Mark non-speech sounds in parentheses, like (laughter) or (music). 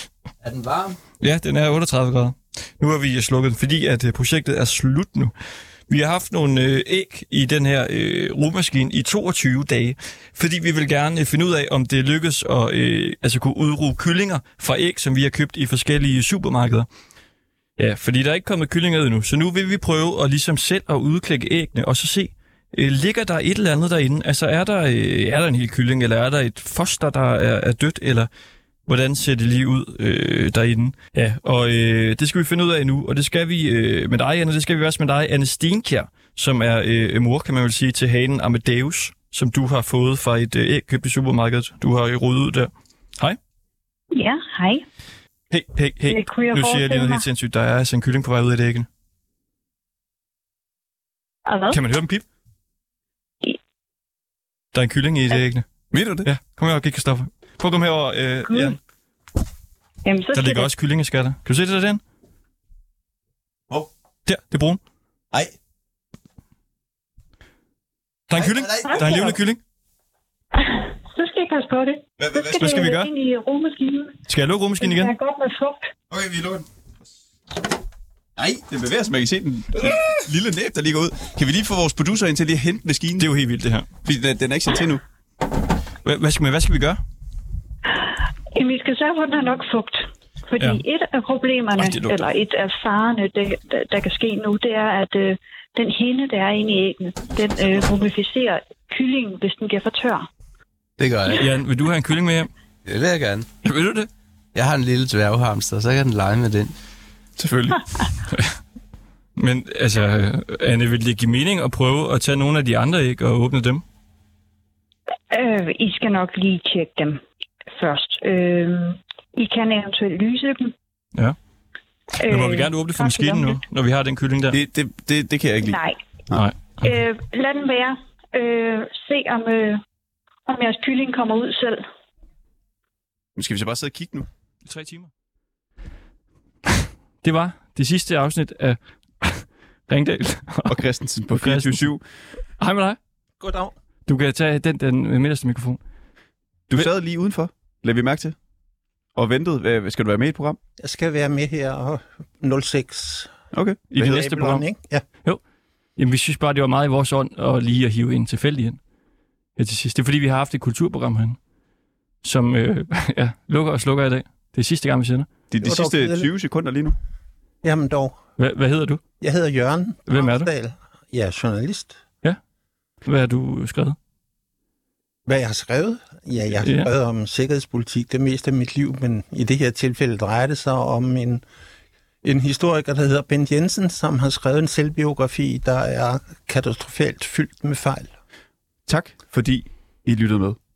Er den varm? Ja, den er 38 grader. Nu har vi slukket den, fordi at øh, projektet er slut nu. Vi har haft nogle øh, æg i den her øh, rummaskine i 22 dage, fordi vi vil gerne øh, finde ud af, om det lykkes at øh, altså kunne udruge kyllinger fra æg, som vi har købt i forskellige supermarkeder. Ja, fordi der er ikke kommet kyllinger ud nu, så nu vil vi prøve at ligesom selv at udklække æggene, og så se, øh, ligger der et eller andet derinde? Altså er der, øh, er der en hel kylling, eller er der et foster, der er, er dødt, eller hvordan ser det lige ud øh, derinde? Ja, og øh, det skal vi finde ud af nu, og det skal vi øh, med dig, Anne, det skal vi også med dig, Anne Stenkjær, som er øh, mor, kan man vel sige, til hanen Amadeus, som du har fået fra et øh, æg købt i supermarkedet. Du har jo ryddet ud der. Hej. Ja, hej. Hey, hey, hey. Det kunne jeg nu siger jeg lige noget helt sindssygt. Der er altså en kylling på vej ud af. Og hvad? Kan man høre dem pip? Der er en kylling i et æggene. Ved du det? Ja, kom her og kig, Kristoffer. Prøv at komme herover, øh. Jan. Jamen, så Der ligger det- også kyllingeskaller. Kan du se det der den? Hvor? Der, det er brun. Nej. Der er en kylling. nej. Der er en levende kylling. Så skal jeg passe på det. Hvad, så hvad skal vi det gøre? ind i rummaskinen. Skal jeg lukke rummaskinen igen? er godt med fugt. Okay, vi lukker den. Nej, den bevæger sig. Man kan se den lille næb, der ligger ud. Kan vi lige få vores producer ind til lige at hente maskinen? Det er jo helt vildt, det her. Fordi den, den er ikke sendt til nu. Hvad, hvad, skal, hvad skal vi gøre? Jamen, vi skal sørge for, at den har nok fugt. Fordi Ja. ja. et af problemerne, Ej, det eller et af farerne, det, der, der kan ske nu, det er, at øh, den hinde, der er inde i æggene, den øh, mumificerer kyllingen, hvis den bliver for tør. Det gør jeg. Jan, vil du have en kylling med hjem? Det vil jeg gerne. (laughs) Vil du det? Jeg har en lille dværghamster, så kan den lege med den. Selvfølgelig. (laughs) Men altså, Anne, vil det give mening at prøve at tage nogle af de andre æg og åbne dem? Øh, I skal nok lige tjekke dem først. Øh, I kan eventuelt lyse dem. Ja. Men må Øh, vi gerne åbne for maskinen nu, når vi har den kylling der? Det, det, det, det kan jeg ikke lide. Nej. Nej. Øh, lad den være. Øh, se om, øh, om jeres kylling kommer ud selv. Nu skal vi så bare sidde og kigge nu. I tre timer. Det var det sidste afsnit af (laughs) Ringdal. Og Christensen på Og Christensen. 24 Hej med dig. Goddag. Du kan tage den, den midterste mikrofon. Du sad lige udenfor, lad vi mærke til. Og ventede. Hvad- Skal du være med i et program? Jeg skal være med her og 06. Okay. I det næste program. Ikke? Ja. Jo. Jamen, vi synes bare, det var meget i vores ånd at lige at hive en tilfældig ind her til sidst. Det er fordi, vi har haft et kulturprogram herinde, som øh, (laughs) ja, lukker og slukker i dag. Det er sidste gang, vi sender. Det er de sidste kedeligt. 20 sekunder lige nu. Jamen dog. Hvad, hvad hedder du? Jeg hedder Jørgen. Hvem er du? Jeg er journalist. Hvad har du skrevet? Hvad jeg har skrevet? Ja, jeg har Ja. skrevet om sikkerhedspolitik det meste af mit liv, men i det her tilfælde drejer det sig om en, en historiker, der hedder Bent Jensen, som har skrevet en selvbiografi, der er katastrofalt fyldt med fejl. Tak, fordi I lyttede med.